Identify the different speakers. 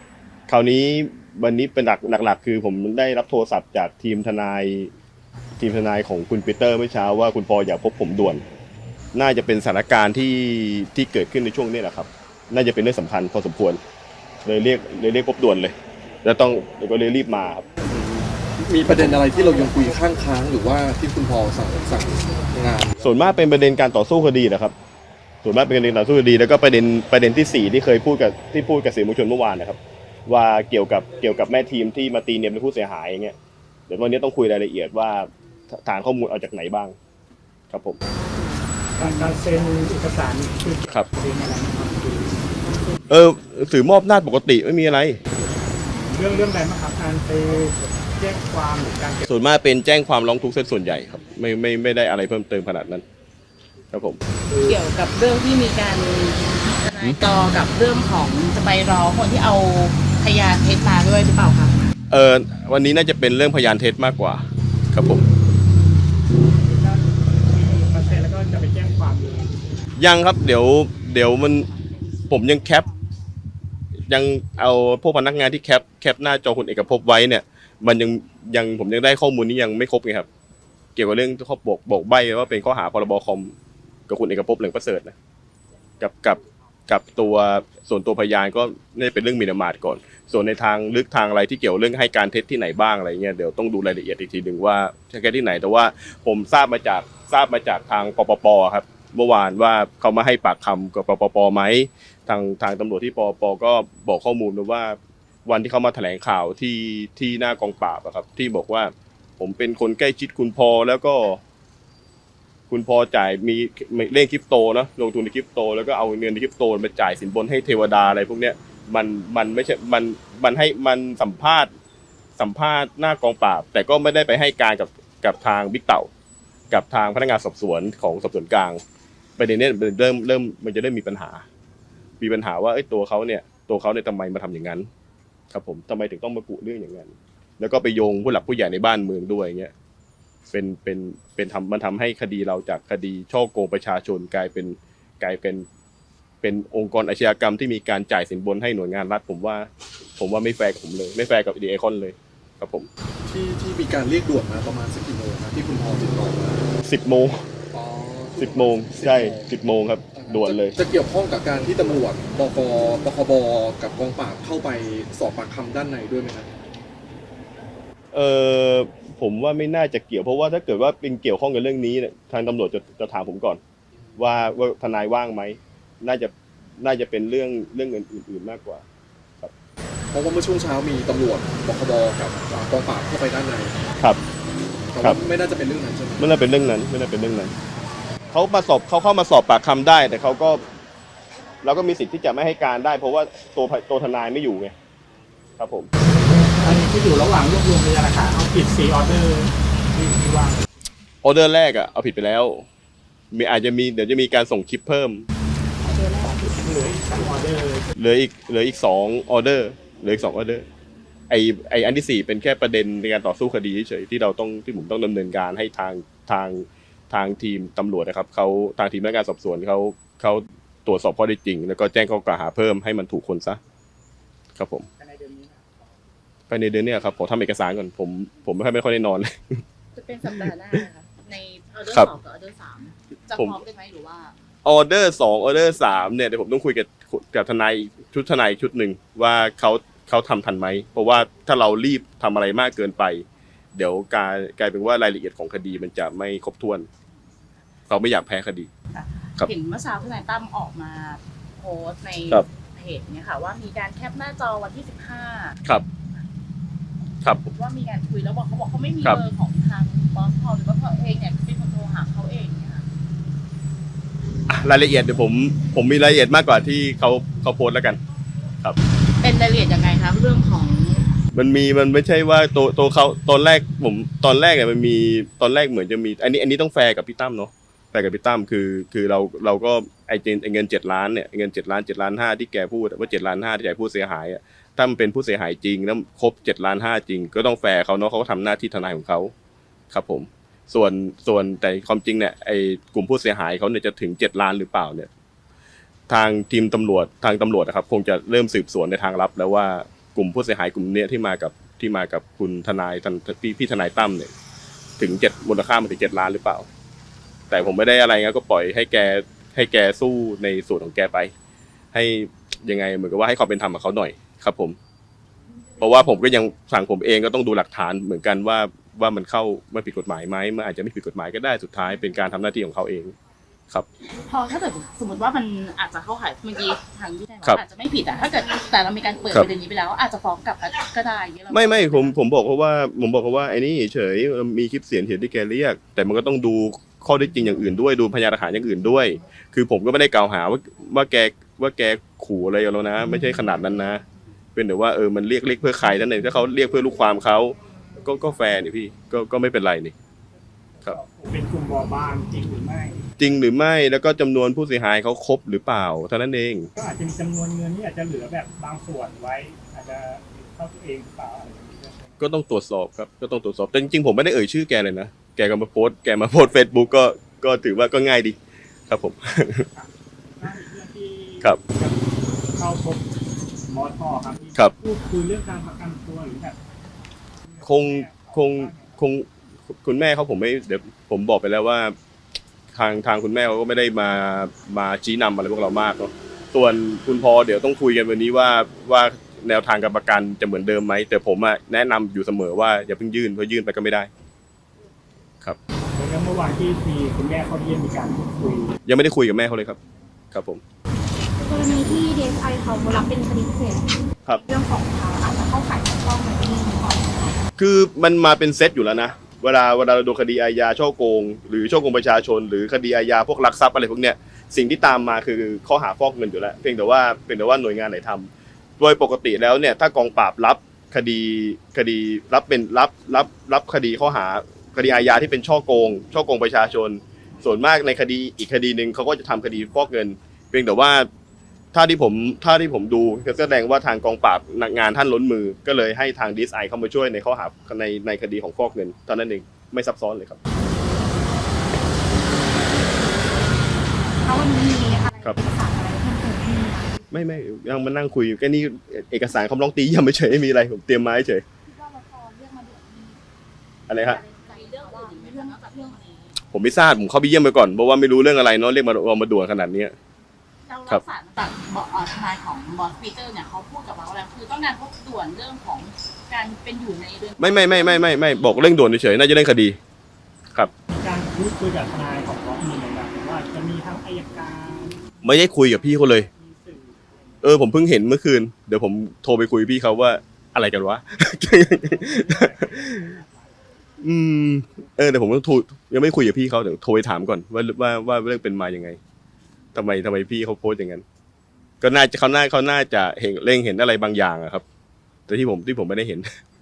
Speaker 1: คราวนี้วันนี้เป็นหลักหลักๆ คือผมได้รับโทรศัพท์จากทีมทนายทีมทนายของคุณปีเตอร์เมื่อเช้าว่าคุณปออยากพบผมด่วน น่าจะเป็นสถานการณ์ที่ที่เกิดขึ้นในช่วงนี้แหละครับ น่าจะเป็นเรื่องสำคัญพอสมควร เลยเรียกเลยเรียกพบด่วนเลย แล้วต้องก็เลยรีบมาครับ
Speaker 2: มีประเด็นอะไรที่เรายังคุยข้างค้างหรือว่าที่คุณพอสั่งสั่งงาน
Speaker 1: ส่วนมากเป็นประเด็นการต่อสู้คดีนะครับ ส่วนมากเป็นประเด็นต่อสู้คดี แล้วก็ประเด็นประเด็นที่สี่ที่เคยพูดกับที่พูดกับสื่อมวลชนเมื่อวานนะครับ ว่าเกี่ยวกับเกี่ยวกับแม่ทีมที่มาตีเนียมเป็นผู้เสียหายอย่างเงี้ยเดี๋ยววันนี้ต้องคุยรายละเอียดว่าฐานข้อมูลเอาจากไหนบ้าง ครับผม
Speaker 3: การการเซ็นเอกสารคือ
Speaker 1: ครับ
Speaker 3: ประเด็นอะไรนะครับคือ
Speaker 1: เออสื่อมอบหน้าจปกติไม่มีอะไร
Speaker 3: เรื่องเรื่องอะไรบ้างครับการไป แจ้งความหรือการเก็บ
Speaker 1: ส่วนมากเป็นแจ้งความร้องทุกข์เส้นส่วนใหญ่ครับ ไม่ไม่ไม่ได้อะไรเพิ่มเติมขนาดนั้น ครับผม
Speaker 4: เกี่ยวกับเรื่องที่มีการทนายต่อกับเรื่องของจะไปรอคนที่เอาพยานเท็จมาด้วยหรือเปล่าคะ
Speaker 1: เออวันนี้น่าจะเป็นเรื่องพยานเท็จมากกว่า ครับผม
Speaker 3: มาเซ็นแล้วก็จะไปแจ้งความเลย
Speaker 1: ยังครับเดี๋ยวเดี๋ยวมันผมยังแคป ยังเอาพวกพนักงานที่แคปแคปหน้าจอคุณเอกภพไว้เนี่ย มันยังยังผมยังได้ข้อมูลนี้ยังไม่ครบไงครับ เกี่ยวกับเรื่องข้อบอกบอกใบว่าเป็นข้อหาพรบคอมกับคุณเอกภพเหลืองประเสริฐนะกับกับกับตัวส่วนตัวพยานก็น่าจะเป็นเรื่องหมินประมาทก่อน ส่วนในทางลึกทางอะไรที่เกี่ยวเรื่องให้การเท็จที่ไหนบ้างอะไรเงี้ยเดี๋ยวต้องดูรายละเอียดอีกทีหนึ่งว่าใช่แค่ที่ไหนแต่ว่าผมทราบมาจากทราบมาจากทางปปปครับ เมื่อวานว่าเขามาให้ปากคำกับปปปไหมทางทางตำรวจที่ปปปก็บอกข้อมูลมาว่า วันที่เขามาแถลงข่าวที่ที่หน้ากองปราบอะครับ ที่บอกว่า ผมเป็นคนใกล้ชิดคุณพอแล้วก็ คุณพอจ่ายมีเล่นคริปโตนะลงทุนในคริปโต แล้วก็เอาเงินในคริปโตมาจ่ายสินบนให้เทวดาอะไรพวกเนี้ยมันมันไม่ใช่มันมันให้มันสัมภาษณ์สัมภาษณ์หน้ากองปราบ แต่ก็ไม่ได้ไปให้การกับกับทางบิ๊กเต่า กับทางพนักงานสอบสวนของสอบสวนกลางประเด็นเนี้ยเริ่มเริ่มมันจะเริ่มมีปัญหา มีปัญหาว่าเอ้ตัวเขาเนี่ย ตัวเขาเนี่ยทำไมมาทำอย่างนั้น ครับผมทำไมถึงต้องมากุเรื่องอย่างนั้น แล้วก็ไปโยงผู้หลักผู้ใหญ่ในบ้านเมืองด้วยเงี้ยเป็นเป็นเป็นทำมันทำให้คดีเราจากคดีช่อโกงประชาชนกลายเป็นกลายเป็นเป็นองค์กรอาชญากรรมที่มีการจ่ายสินบนให้หน่วยงานรัฐ ผมว่า ผมว่าไม่แฟร์กับผมเลย ไม่แฟร์กับดีไอคอนเลยครับผม
Speaker 2: ที่ที่มีการเรียกด่วนมาประมาณสักกี่โมงนะที่คุณพอติดต่อมา
Speaker 1: สิบโมง
Speaker 2: อ๋อ
Speaker 1: สิบโมงใช่สิบโมงครับ ด่วนเลย
Speaker 2: จะเกี่ยวข้องกับการที่ตำรวจบกปคบกับกองปราบเข้าไปสอบปากคำด้านในด้วยไหมครับ
Speaker 1: เออผมว่าไม่น่าจะเกี่ยวเพราะว่าถ้าเกิดว่าเป็นเกี่ยวข้องกับเรื่องนี้เนี่ยทางตำรวจจะจะถามผมก่อน ว่าว่าทนายว่างไหมน่าจะน่าจะเป็นเรื่องเรื่องเงินอื่นๆมากกว่า
Speaker 2: เพราะว่าเมื่อช่วงเช้ามีตำรวจบคบกับกองปราบเข้าไปด้านใน
Speaker 1: ครับ
Speaker 2: แต่
Speaker 1: ครั
Speaker 2: ว่า
Speaker 1: บ
Speaker 2: ไม่น่าจะเป็นเรื่องนั้นใช่ไหม
Speaker 1: ไม่น่าเป็นเรื่องนั้นไม่น่าเป็นเรื่องนั้น เขามาสอบเขาเข้ามาสอบปากคำได้ แต่เขาก็เราก็มีสิทธิ์ที่จะไม่ให้การได้ เพราะว่าตัวตัวทนายไม่อยู่ไงครับผม
Speaker 3: อันนี้ที่อยู่ระหว่างรวบรวมพยานหลักฐานเอาผิดซีออเดอร์ที่ที่วาง
Speaker 1: ออเดอร์แรกอะเอาผิดไปแล้ว มีอาจจะมีเดี๋ยวจะมีการส่งคลิปเพิ่ม
Speaker 3: เหลืออีกสามออเดอร์
Speaker 1: เหลืออีกเหลืออีกสองออเดอร์เหลืออีกสองออเดอร์ไอไออันที่สี่เป็นแค่ประเด็นในการต่อสู้คดีเฉยๆที่เราต้องที่ผมต้องดำเนินการให้ทางทาง ทางทีมตำรวจนะครับเขาทางทีมพนักงานสอบสวนเขาเขาตรวจสอบข้อได้จริง แล้วก็แจ้งข้อกล่าวหาเพิ่มให้มันถูกคนซะครับผม
Speaker 3: ภายในเดือนนี้นะ
Speaker 1: ภายในเดือนเนี้ยครับผมทำเอกสารก่อนผมผมไม่ค่อยไม่ค่อยได้นอนเลย
Speaker 4: จะเป็นสัปดาห์หน้าค่ะในออเดอร์
Speaker 1: ครับ
Speaker 4: สองกับออเดอร์สามจะ
Speaker 1: ผม
Speaker 4: พร้อมกันไหมหรือว่า
Speaker 1: ออเดอร์สองออเดอร์สามเนี่ยเดี๋ยวผมต้องคุยกับกับทนายชุดทนายชุดหนึ่งว่าเขาเขาทำทันไหมเพราะว่าถ้าเรารีบทำอะไรมากเกินไป เดี๋ยวกลายกลายเป็นว่ารายละเอียดของคดีมันจะไม่ครบถ้วน เราไม่อยากแพ้คดี ครับ
Speaker 4: เห็นเมื่อเช้าทนายตั้มออกมาโพสต์ใน
Speaker 1: ครับ
Speaker 4: เพจเนี่ยค่ะ ว่ามีการแคปหน้าจอวันที่สิบห้า
Speaker 1: ครับ ครับ
Speaker 4: ว่ามีการคุยแล้วบอกเขาบอกเขาไม่มี
Speaker 1: ครับ
Speaker 4: เบอร์ของทางบอสพอลหรือว่าเขาเองเนี่ยเป็นคนโทรหาเขาเองเนี่ยค่ะ
Speaker 1: อะรายละเอียดเดี๋ยวผมผมมีรายละเอียดมากกว่าที่เขาเขาโพสต์แล้วกัน
Speaker 4: เป็นรายละเอียดยังไงคะเรื่องของ
Speaker 1: มันมีมันไม่ใช่ว่าตัวตัวเขาตอนแรกผมตอนแรกเนี่ยมันมีตอนแรกเหมือนจะมี อันนี้อันนี้ต้องแฟร์กับพี่ตั้มเนาะแฟร์กับพี่ตั้มคือ คือเราเราก็ไอเจนไอเงินเจ็ดล้านเนี่ยเงินเจ็ดล้านเจ็ดล้านห้าที่แกพูดว่าเจ็ดล้านห้าที่แกพูดเสียหายอะถ้ามันเป็นผู้เสียหายจริงแล้วครบเจ็ดล้านห้าจริง ก็ต้องแฟร์เขาเนาะเขาก็ทำหน้าที่ทนายของเขาครับผม ส่วนส่วนแต่ความจริงเนี่ยไอกลุ่มผู้เสียหายเขาเนี่ยจะถึงเจ็ดล้านหรือเปล่าเนี่ย ทางทีมตำรวจทางตำรวจนะครับ คงจะเริ่มสืบสวนในทางลับแล้วว่า กลุ่มผู้เสียหายกลุ่มเนี้ยที่มากับที่มากับคุณทนายทนพี่พี่ทนายตั้มเนี่ย ถึงเจ็ดมูลค่ามันถึงเจ็ดล้านหรือเปล่า แต่ผมไม่ได้อะไรงั้นก็ปล่อยให้แกให้แกสู้ในส่วนของแกไป ให้ยังไงเหมือนกับว่าให้ความเป็นธรรมกับเขาหน่อยครับ ผม เพราะว่าผมก็ยังสั่งผมเองก็ต้องดูหลักฐานเหมือนกันว่าว่ามันเข้ามันผิดกฎหมายไหมมันอาจจะไม่ผิดกฎหมายก็ได้สุดท้ายเป็นการทำหน้าที่ของเขาเอง ครับ
Speaker 4: พอถ้าเกิดสมมติว่ามันอาจจะเข้าข่ายเมื่อกี้ทางที่ได้บอ
Speaker 1: ครับ
Speaker 4: กอาจจะไม่ผิดอะถ้าเกิดแต่เรามีการเปิด
Speaker 1: ครับ
Speaker 4: ประเด็นนี้ไปแล้ว อาจจะฟ้องกลับก็ได้อย่างเงี้ยเรา
Speaker 1: ไม่ไม่ผมผมบอกเขาว่าผมบอกเขาว่าไอ้นี่เฉยมีคลิปเสียงเห็นที่แกเรียก แต่มันก็ต้องดูข้อเท็จจริงอย่างอื่นด้วยดูพยานหลักฐานอย่างอื่นด้วย คือผมก็ไม่ได้กล่าวหาว่าว่าแกว่าแกขู่อะไรกับเรานะ ไม่ใช่ขนาดนั้นนะ เป็นแต่ว่าเออมันเรียกเรียกเพื่อใครนั่นเองถ้าเขาเรียกเพื่อลูกความเขาก็ก็แฟร์นี่พี่ก็ก็ไม่เป็นไรนี่ครับ
Speaker 3: เป็นกลุ่มบอบบางจริงหรือไม่
Speaker 1: จริงหรือไม่แล้วก็จำนวนผู้เสียหายเขาครบหรือเปล่าเท่านั้นเอง
Speaker 3: ก็อาจจะมีจำนวนเงินที่อาจจะเหลือแบบบางส่วนไว้ อาจจะเข้าตัวเองหรือเปล่าอะไรอย่างนี้ด้วย
Speaker 1: ก็ต้องตรวจสอบครับก็ต้องตรวจสอบแต่จริงๆผมไม่ได้เอ่ยชื่อแกเลยนะแกก็มาโพสต์แกมาโพสเฟซบุ๊กก็ก็ถือว่าก็ง่ายดีครับผม
Speaker 3: น่ามีเรื่องที่
Speaker 1: ครับ
Speaker 3: จะเข้าพบมอทอครับที่
Speaker 1: ครับ
Speaker 3: พูดคุยเรื่องการประกันตัวหรือแบบ
Speaker 1: คงคงคงคุณแม่เขาผมไม่เดี๋ยวผมบอกไปแล้วว่า ทางทางคุณแม่เขาก็ไม่ได้มามาชี้นำอะไรพวกเรามากเนาะส่วนคุณพอเดี๋ยวต้องคุยกันวันนี้ว่าว่าแนวทางการประกันจะเหมือนเดิมไหมแต่ผมอะแนะนำอยู่เสมอว่าอย่าเพิ่งยื่นเพราะยื่นไปก็ไม่ได้
Speaker 3: แล้วเมื่อวานที่มีคุณแม่เขาเยี่ยมมีการพูดคุย
Speaker 1: ยังไม่ได้คุยกับแม่เขาเลยครับ ครับผม
Speaker 5: กรณีที่ DSI เขารับเป็นคดีพิเศษ
Speaker 1: ครับ
Speaker 5: เรื่องของเขาอาจจะเข้าข่ายฟ้องในที่นี้ก่อน
Speaker 1: คือมันมาเป็นเซตอยู่แล้วนะ เวลาเวลาเราโดนคดีอาญาช่อโกง หรือช่อโกงประชาชน หรือคดีอาญาพวกลักทรัพย์อะไรพวกเนี้ยสิ่งที่ตามมาคือข้อหาฟอกเงินอยู่แล้วเพียงแต่ว่าเพียงแต่ว่าหน่วยงานไหนทำโดยปกติแล้วเนี่ยถ้ากองปราบรับคดีคดีรับเป็นรับรับรับคดีข้อหาคดีอาญาที่เป็นช่อโกง ช่อโกงประชาชน ส่วนมากในคดีอีกคดีหนึ่งเขาก็จะทำคดีฟอกเงิน เพียงแต่ว่า ถ้าที่ผมถ้าที่ผมดูก็แสดงว่าทางกองปราบงานท่านล้นมือ ก็เลยให้ทางดีไอเข้ามาช่วยในข้อหาในในคดีของฟอกเงินเท่านั้นเองไม่ซับซ้อนเลยครับ
Speaker 5: ถ้าวันนี้มีอะไร
Speaker 1: ครับ
Speaker 5: เอกสารอะไรเพิ่มเติมที่มีไหม
Speaker 1: ไม่ไม่ยังมานั่งคุยอยู่แค่นี้เอกสารคำร้องตีเยี่ยมไม่เฉยไม่มีอะไรผมเตรียมมาเฉย
Speaker 5: คิดว่าเราพอเรียกมาเดือดนี้
Speaker 1: อะไรฮะ
Speaker 4: มีเรื่องอื่นอีกไหมคะนอกจากเรื่องนี้
Speaker 1: ผมไม่ทราบผมเข้าไปเยี่ยมไปก่อนเพราะว่าไม่รู้เรื่องอะไรเนาะเรียกมาเรามาด่วนขนาดเนี้ย
Speaker 4: เรา
Speaker 1: ครั
Speaker 4: รับบสารจากบอสเอ่อทนายของบอสปีเตอร์เนี่ยเขาพูดกับเราแล้วคือต้องการพบด่วนเรื่องของการเป็นอยู่ในเรือน
Speaker 1: ไม่ไม่ไม่ไม่ไม่ไม่บอกเรื่องด่วนเฉยๆน่าจะเรื่องคดี
Speaker 3: มีการพูดคุยกับทนายของบอสมีอะไรบ้างว่าจะมีทั้งอายการ
Speaker 1: ไม่ได้คุยกับพี่เขาเลย
Speaker 3: มีสื่อ
Speaker 1: เออผมเพิ่งเห็นเมื่อคืน เดี๋ยวผมโทรไปคุยกับพี่เขาว่าอะไรกันวะ อืม เออเดี๋ยวผมต้องโทรยังไม่คุยกับพี่เขาเดี๋ยวโทรไปถามก่อนว่าว่าว่าเรื่องเป็นมายังไง ทำไมทำไมพี่เขาโพสต์อย่างนั้น ก็น่าจะเขาน่าเขาน่าจะเห็นเร่งเห็นอะไรบางอย่างอะครับ แต่ที่ผมที่ผมไม่ได้เห็น